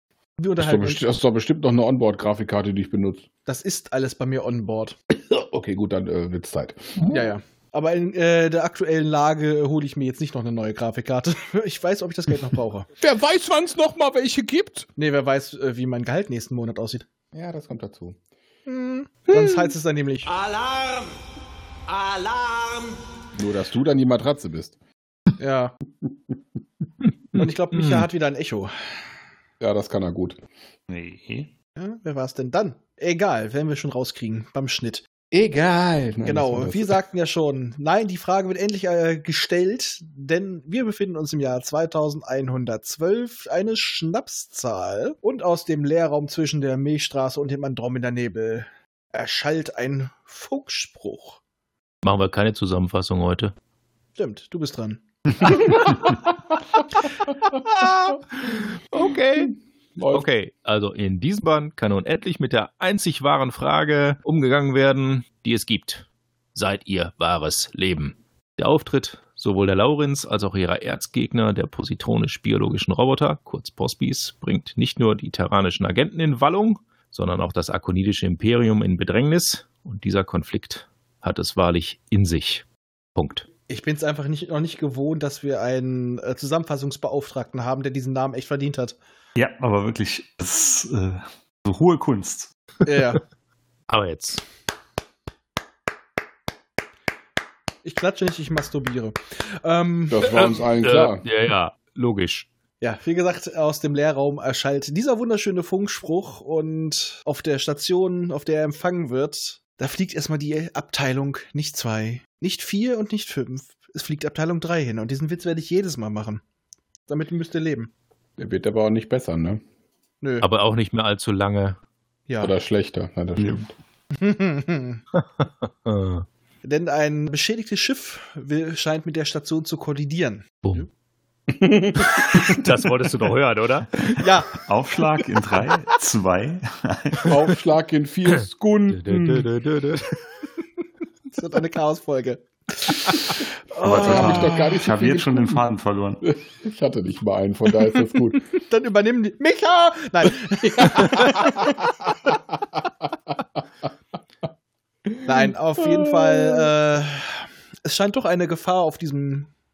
Wir Das ist, doch unterhalten besti- uns. das ist doch bestimmt noch eine Onboard-Grafikkarte, die ich benutze. Das ist alles bei mir onboard. Okay, gut, dann äh, wird's Zeit. Ja, ja. Aber in äh, der aktuellen Lage äh, hole ich mir jetzt nicht noch eine neue Grafikkarte. Ich weiß, ob ich das Geld noch brauche. Wer weiß, wann es nochmal welche gibt? Nee, wer weiß, äh, wie mein Gehalt nächsten Monat aussieht. Ja, das kommt dazu. Hm. Sonst heißt es dann nämlich. Alarm! Alarm! Nur, dass du dann die Matratze bist. Ja. Und ich glaube, Micha hat wieder ein Echo. Ja, das kann er gut. Nee. Ja, wer war es denn dann? Egal, werden wir schon rauskriegen beim Schnitt. Egal. genau, wir sagten ja schon, nein, die Frage wird endlich äh, gestellt, denn wir befinden uns im Jahr 2112, eine Schnapszahl. Und aus dem Leerraum zwischen der Milchstraße und dem Andromeda-Nebel erschallt ein Funkspruch. Machen wir keine Zusammenfassung heute. Stimmt, du bist dran. Okay. Läuft. Okay, also in diesem Band kann nun endlich mit der einzig wahren Frage umgegangen werden, die es gibt. Seid ihr wahres Leben? Der Auftritt sowohl der Laurenz als auch ihrer Erzgegner, der positronisch-biologischen Roboter, kurz Pospis, bringt nicht nur die terranischen Agenten in Wallung, sondern auch das akonidische Imperium in Bedrängnis. Und dieser Konflikt hat es wahrlich in sich. Punkt. Ich bin es einfach nicht, noch nicht gewohnt, dass wir einen äh, Zusammenfassungsbeauftragten haben, der diesen Namen echt verdient hat. Ja, aber wirklich, das ist äh, so hohe Kunst. Ja, ja. Aber jetzt Ich klatsche nicht, ich masturbiere. Ähm, Das war uns allen klar. Äh, ja, ja, logisch. ja, wie gesagt, aus dem Leerraum erschallt dieser wunderschöne Funkspruch und auf der Station, auf der er empfangen wird, da fliegt erstmal die Abteilung nicht zwei, nicht vier und nicht fünf. Es fliegt Abteilung drei hin und diesen Witz werde ich jedes Mal machen. Damit müsst ihr leben. Der wird aber auch nicht besser, ne? Nö. Aber auch nicht mehr allzu lange. ja. Oder schlechter. Na, das stimmt. Äh, Denn ein beschädigtes Schiff will, scheint mit der Station zu kollidieren. bumm. Hm? das wolltest du doch hören, oder? Ja, Aufschlag in drei, zwei. Aufschlag in vier Sekunden. das wird eine Chaosfolge. Ah. Oh. Aber da hab total. ich doch gar nicht ich so habe viel jetzt schon den getrunken. Faden verloren. Ich hatte nicht mal einen, von daher ist das gut. Dann übernehmen die. Micha! Nein. Nein, auf jeden Fall. Äh, es scheint doch eine Gefahr auf diesem